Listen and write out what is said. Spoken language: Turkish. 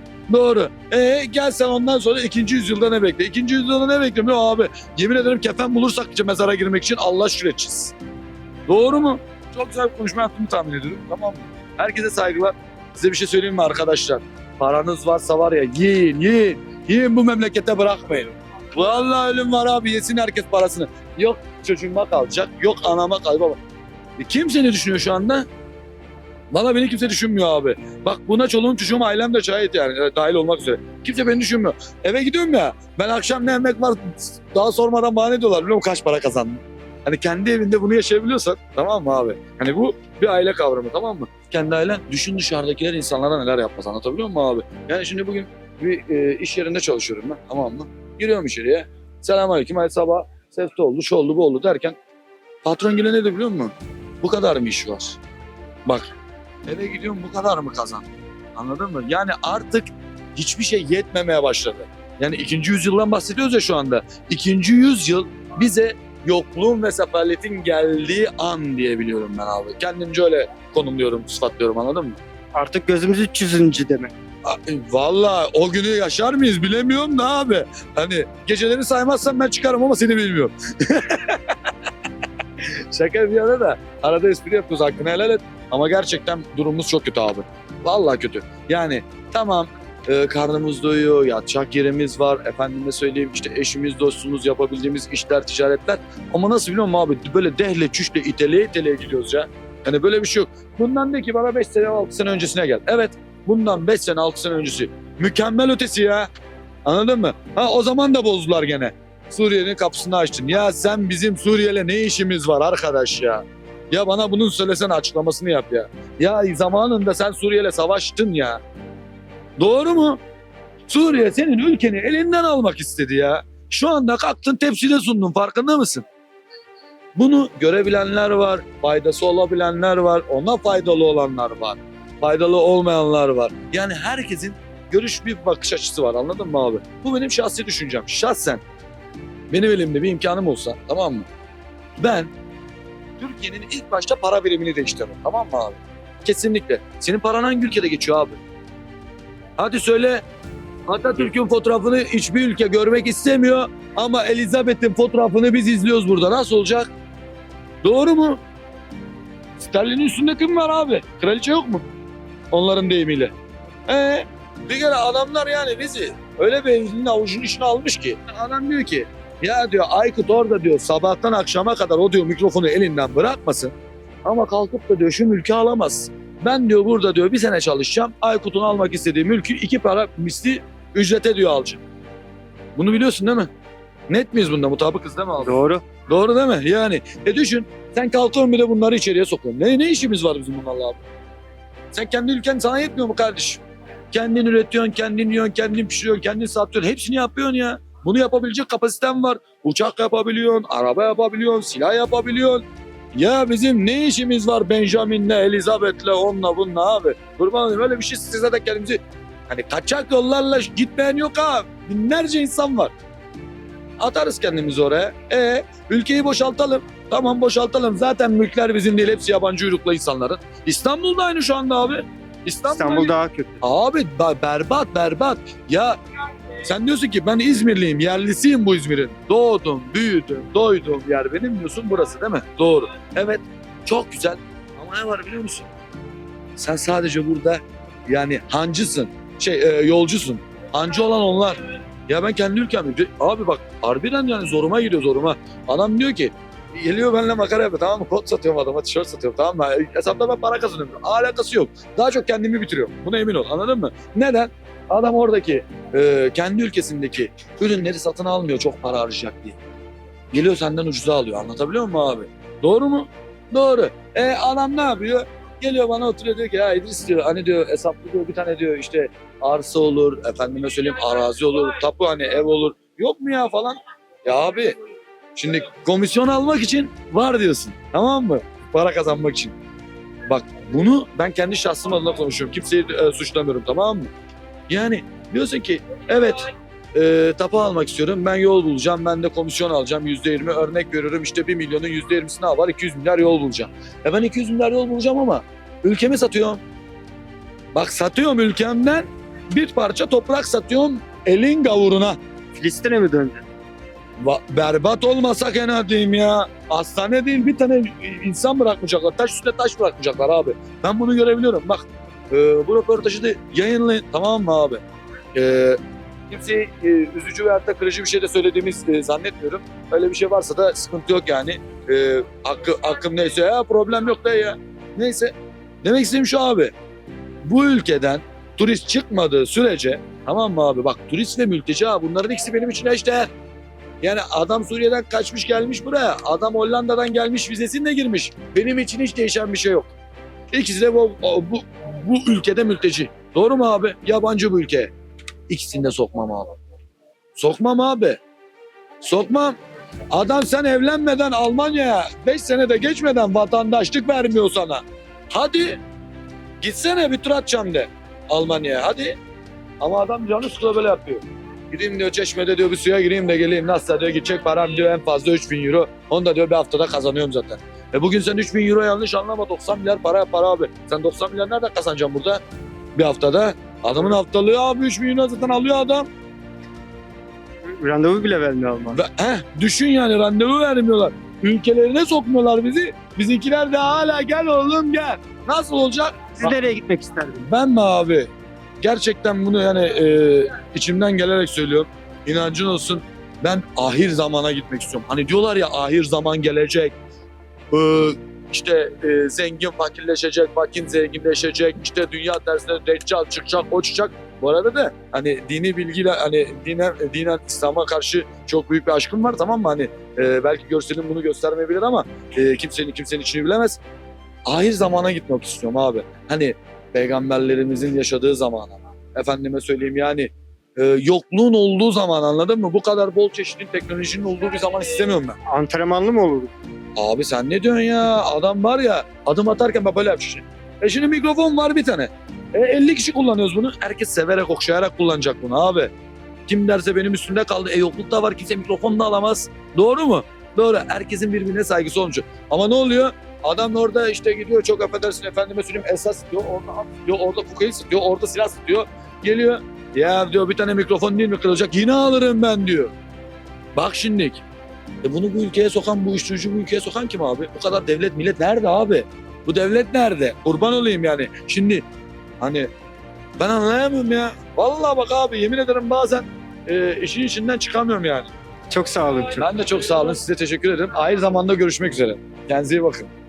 Doğru. E gel sen ondan sonra ikinci yüzyılda ne bekle? İkinci yüzyılda ne beklemiyor abi? Yemin ederim kefen bulursak mezara girmek için Allah edeceğiz. Doğru mu? Çok güzel bir konuşma yaptığımı tahmin ediyorum. Tamam mı? Herkese saygılar. Size bir şey söyleyeyim mi arkadaşlar? Paranız varsa var ya yiyin yiyin. Yiyin bu memlekete bırakmayın. Vallahi ölüm var abi yesin herkes parasını. Yok çocuğuma kalacak, yok anama kalacak baba. E, kim seni düşünüyor şu anda? Valla beni kimse düşünmüyor abi. Bak buna çoluğum çocuğum ailem de şahit yani dahil olmak üzere. Kimse beni düşünmüyor. Eve gidiyorum ya ben akşam ne yemek var daha sormadan bana ne diyorlar biliyor musun kaç para kazandın? Hani kendi evinde bunu yaşayabiliyorsan tamam mı abi? Hani bu bir aile kavramı tamam mı? Kendi ailen düşün dışarıdakiler insanlara neler yapmaz anlatabiliyor muyum abi? Yani şimdi bugün bir e, iş yerinde çalışıyorum ben tamam mı? Giriyorum içeriye. Selamünaleyküm hadi sabah sefte oldu şu oldu bu oldu derken patron gene ne dedi biliyor musun? Bu kadar mı iş var? Bak eve gidiyorum bu kadar mı kazan? Anladın mı? Yani artık hiçbir şey yetmemeye başladı. Yani ikinci yüzyıldan bahsediyoruz ya şu anda. İkinci yüzyıl bize yokluğun ve sefaletin geldiği an diyebiliyorum ben abi. Kendimce öyle konumluyorum, sıfatlıyorum anladın mı? Artık gözümüz 300. demek. A- Valla o günü yaşar mıyız bilemiyorum da abi. Hani geceleri saymazsam ben çıkarım ama seni bilmiyorum. Şaka bir yana da arada espri yapıyoruz hakkını helal et. Ama gerçekten durumumuz çok kötü abi. Vallahi kötü. Yani tamam e, karnımız doyuyor, yatacak yerimiz var. Efendime söyleyeyim işte eşimiz, dostumuz, yapabildiğimiz işler, ticaretler. Ama nasıl biliyor musun abi? Böyle dehle, çüşle, iteleye iteleye gidiyoruz ya. Yani böyle bir şey yok. Bundan de ki bana 5 sene, 6 sene öncesine gel. Evet bundan 5 sene 6 sene öncesi. Mükemmel ötesi ya. Anladın mı? Ha o zaman da bozdular gene. Suriye'nin kapısını açtın. Ya sen bizim Suriye'yle ne işimiz var arkadaş ya? Ya bana bunun söylesene açıklamasını yap ya. Ya zamanında sen Suriye'yle savaştın ya. Doğru mu? Suriye senin ülkeni elinden almak istedi ya. Şu anda kalktın tepside sundun farkında mısın? Bunu görebilenler var, faydası olabilenler var, ona faydalı olanlar var, faydalı olmayanlar var. Yani herkesin görüş bir bakış açısı var anladın mı abi? Bu benim şahsi düşüncem. Şahsen benim elimde bir imkanım olsa tamam mı? Ben Türkiye'nin ilk başta para birimini değiştiririm tamam mı abi? Kesinlikle. Senin paran hangi ülkede geçiyor abi? Hadi söyle. Atatürk'ün fotoğrafını hiçbir ülke görmek istemiyor ama Elizabeth'in fotoğrafını biz izliyoruz burada. Nasıl olacak? Doğru mu? Sterlin'in üstünde kim var abi? Kraliçe yok mu? Onların deyimiyle. Ee, bir kere adamlar yani bizi öyle bir elinin avucunun içine almış ki. Adam diyor ki ya diyor Aykut orada diyor sabahtan akşama kadar o diyor mikrofonu elinden bırakmasın. Ama kalkıp da diyor şu mülkü alamaz. Ben diyor burada diyor bir sene çalışacağım. Aykut'un almak istediği mülkü iki para misli ücrete diyor alacağım. Bunu biliyorsun değil mi? Net miyiz bunda? Mutabıkız değil mi abi? Doğru. Doğru değil mi? Yani e düşün sen kalkıyorsun bir de bunları içeriye sokuyorsun. Ne, ne işimiz var bizim bunlarla abi? Sen kendi ülken sana yetmiyor mu kardeşim? Kendin üretiyorsun, kendin yiyorsun, kendin pişiriyorsun, kendin satıyorsun. Hepsini yapıyorsun ya. Bunu yapabilecek kapasiten var. Uçak yapabiliyorsun, araba yapabiliyorsun, silah yapabiliyorsun. Ya bizim ne işimiz var Benjamin'le, Elizabeth'le, onunla bununla abi? Kurban olayım öyle bir şey size de kendimizi... Hani kaçak yollarla gitmeyen yok ha. Binlerce insan var. Atarız kendimizi oraya. E ülkeyi boşaltalım. Tamam boşaltalım. Zaten mülkler bizim değil. Hepsi yabancı uyruklu insanların. İstanbul'da aynı şu anda abi. İstanbul, İstanbul daha kötü. Abi ba- berbat berbat. Ya sen diyorsun ki ben İzmirliyim, yerlisiyim bu İzmir'in. Doğdum, büyüdüm, doydum yer benim diyorsun burası değil mi? Doğru. Evet, çok güzel. Ama ne var biliyor musun? Sen sadece burada yani hancısın, şey e, yolcusun. Hancı olan onlar. Ya ben kendi ülkemde. Abi bak harbiden yani zoruma gidiyor zoruma. Adam diyor ki geliyor benimle makara yapıyor tamam mı? Kot satıyorum adama, tişört satıyorum tamam mı? Hesapta ben para kazanıyorum. Alakası yok. Daha çok kendimi bitiriyorum. Buna emin ol anladın mı? Neden? Adam oradaki e, kendi ülkesindeki ürünleri satın almıyor çok para harcayacak diye. Geliyor senden ucuza alıyor. Anlatabiliyor muyum abi? Doğru mu? Doğru. E adam ne yapıyor? Geliyor bana oturuyor diyor ki ya İdris diyor hani diyor hesaplı diyor bir tane diyor işte arsa olur efendime söyleyeyim arazi olur tapu hani ev olur yok mu ya falan. Ya abi şimdi komisyon almak için var diyorsun tamam mı? Para kazanmak için. Bak bunu ben kendi şahsım adına konuşuyorum. Kimseyi e, suçlamıyorum tamam mı? Yani diyorsun ki evet e, tapu almak istiyorum. Ben yol bulacağım. Ben de komisyon alacağım. %20 örnek veriyorum. işte 1 milyonun %20'si ne var? 200 milyar yol bulacağım. E ben 200 milyar yol bulacağım ama ülkemi satıyorum. Bak satıyorum ülkemden bir parça toprak satıyorum elin gavuruna. Filistin'e mi döndü? Berbat olmasak en diyeyim ya. Hastane değil bir tane insan bırakmayacaklar. Taş üstüne taş bırakmayacaklar abi. Ben bunu görebiliyorum. Bak e, bu röportajı da yayınlayın tamam mı abi? E, kimseyi e, üzücü ve hatta kırıcı bir şey de söylediğimiz e, zannetmiyorum. Öyle bir şey varsa da sıkıntı yok yani. E, hakkı, hakkım neyse ya problem yok da ya. Neyse. Demek istediğim şu abi. Bu ülkeden turist çıkmadığı sürece tamam mı abi? Bak turist ve mülteci ha bunların ikisi benim için eşdeğer. Yani adam Suriye'den kaçmış gelmiş buraya. Adam Hollanda'dan gelmiş vizesiyle girmiş. Benim için hiç değişen bir şey yok. İkisi de bu, bu, bu ülkede mülteci. Doğru mu abi? Yabancı bu ülke. İkisini de sokmam abi. Sokmam abi. Sokmam. Adam sen evlenmeden Almanya'ya 5 senede geçmeden vatandaşlık vermiyor sana. Hadi gitsene bir tur atacağım de Almanya'ya hadi. Ama adam canı sıkıla böyle yapıyor. Gideyim diyor çeşmede diyor bir suya gireyim de geleyim. Nasılsa diyor gidecek param diyor en fazla 3000 euro. Onu da diyor bir haftada kazanıyorum zaten. E bugün sen 3000 euro yanlış anlama 90 milyar para yapar abi. Sen 90 milyar nereden kazanacaksın burada? Bir haftada. Adamın haftalığı abi 3000 euro zaten alıyor adam. Randevu bile vermiyor Alman. Ve, heh, düşün yani randevu vermiyorlar. Ülkelerine sokmuyorlar bizi. Bizimkiler de hala gel oğlum gel. Nasıl olacak? Siz nereye gitmek isterdiniz? Ben mi abi? Gerçekten bunu yani e, içimden gelerek söylüyorum. İnancın olsun. Ben ahir zamana gitmek istiyorum. Hani diyorlar ya ahir zaman gelecek. E, işte e, zengin fakirleşecek, fakir zenginleşecek. İşte dünya tersine deccal çıkacak, o çıkacak. Bu arada da hani dini bilgiyle hani dinen, dinen İslam'a karşı çok büyük bir aşkım var tamam mı? Hani e, belki görselim bunu göstermeyebilir ama e, kimsenin kimsenin içini bilemez. Ahir zamana gitmek istiyorum abi. Hani peygamberlerimizin yaşadığı zamana. Efendime söyleyeyim yani e, yokluğun olduğu zaman anladın mı? Bu kadar bol çeşitli teknolojinin olduğu bir zaman istemiyorum ben. Antrenmanlı mı olurdu? Abi sen ne diyorsun ya? Adam var ya adım atarken bak böyle yapmış. E şimdi mikrofon var bir tane. E 50 kişi kullanıyoruz bunu. Herkes severek okşayarak kullanacak bunu abi. Kim derse benim üstümde kaldı. E yokluk da var kimse mikrofon da alamaz. Doğru mu? Doğru. Herkesin birbirine saygısı olunca. Ama ne oluyor? Adam orada işte gidiyor çok affedersin efendime söyleyeyim esas diyor. Orada at diyor. Orada kokain sıkıyor. Orada silah sıkıyor. Geliyor. Ya diyor bir tane mikrofon değil mi kırılacak? Yine alırım ben diyor. Bak şimdi. E bunu bu ülkeye sokan, bu uyuşturucu bu ülkeye sokan kim abi? Bu kadar devlet millet nerede abi? Bu devlet nerede? Kurban olayım yani. Şimdi hani ben anlayamıyorum ya. Vallahi bak abi yemin ederim bazen e, işin içinden çıkamıyorum yani. Çok sağ olun. Çok. Ben de çok sağ olun. Size teşekkür ederim. Ayrı zamanda görüşmek üzere. Kendinize iyi bakın.